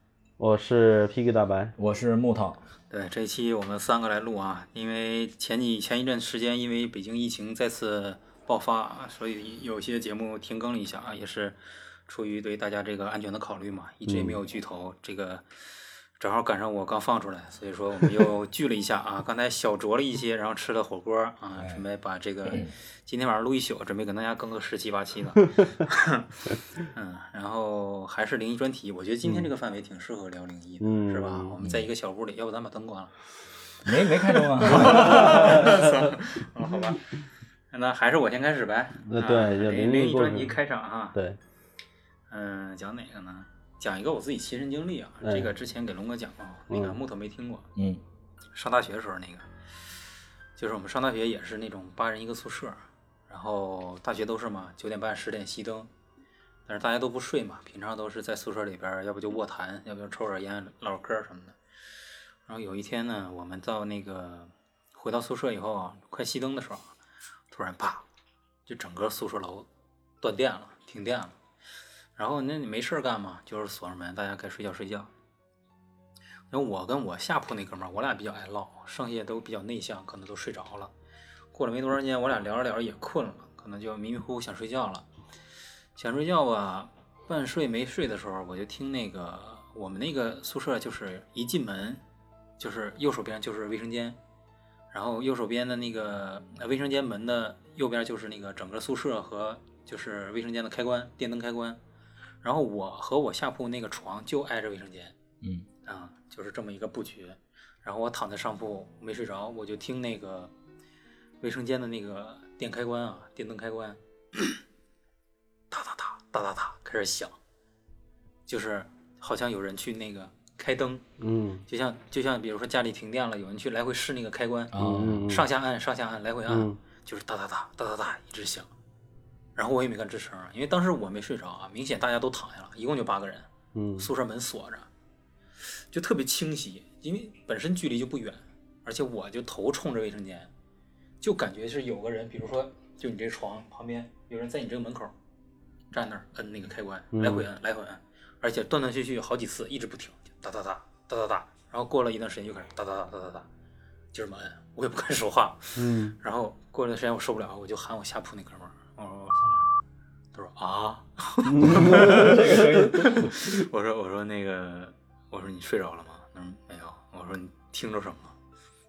我是 PK 大白，我是木头，对，这一期我们三个来录啊，因为前几前一阵时间，因为北京疫情再次爆发，啊所以有些节目停更了一下啊，也是出于对大家这个安全的考虑嘛，一直也没有剧透。这个正好赶上我刚放出来，所以说我们又聚了一下啊。刚才小酌了一些，然后吃了火锅啊，准备把这个今天晚上录一宿，准备跟大家更个十七八期呢。嗯，然后还是灵异专题，我觉得今天这个范围挺适合聊灵异的，嗯是吧？我们在一个小屋里，要不咱把灯关了。没没看中啊？嗯 哦，好吧，那还是我先开始呗。那啊嗯对就灵灵异异故专事辑开场啊。对，嗯，讲哪个呢？讲一个我自己亲身经历啊，哎这个之前给龙哥讲过，那个嗯木头没听过。嗯，上大学的时候那个，就是我们上大学也是那种八人一个宿舍，然后大学都是嘛，九点半十点熄灯，但是大家都不睡嘛，平常都是在宿舍里边儿，要不就卧谈，要不就抽点烟唠嗑儿什么的。然后有一天呢，我们到那个回到宿舍以后啊，快熄灯的时候，突然啪，就整个宿舍楼断电了，停电了。然后那你没事儿干嘛？就是锁上门，大家该睡觉睡觉。因为我跟我下铺那哥们儿，我俩比较爱唠，剩下都比较内向，可能都睡着了。过了没多长时间，我俩聊着聊着也困了，可能就迷迷糊糊想睡觉了。想睡觉吧，半睡没睡的时候，我就听那个我们那个宿舍就是一进门，就是右手边就是卫生间，然后右手边的那个呃卫生间门的右边就是那个整个宿舍和就是卫生间的开关，电灯开关。然后我和我下铺那个床就挨着卫生间。嗯啊，就是这么一个布局。然后我躺在上铺没睡着，我就听那个卫生间的那个电开关啊，电灯开关，哒哒哒哒哒哒开始响，就是好像有人去那个开灯，嗯就像就像比如说家里停电了，有人去来回试那个开关，啊嗯嗯上下按上下按来回按，嗯就是哒哒哒哒哒哒一直响。然后我也没敢吱声，因为当时我没睡着啊，明显大家都躺下了，一共就八个人。嗯宿舍门锁着，就特别清晰，因为本身距离就不远，而且我就头冲着卫生间，就感觉是有个人，比如说就你这床旁边有人在你这个门口站那儿摁那个开关，来回摁，来回摁，而且断断续续好几次，一直不停，就哒哒哒哒哒哒，然后过了一段时间就开始哒哒哒哒哒哒，就这么摁，我也不敢说话，嗯然后过一段时间我受不了，我就喊我下铺那哥们儿，我说我上来，他说啊。 我说我说那个，我说你睡着了吗？他说没有。我说你听着什么了？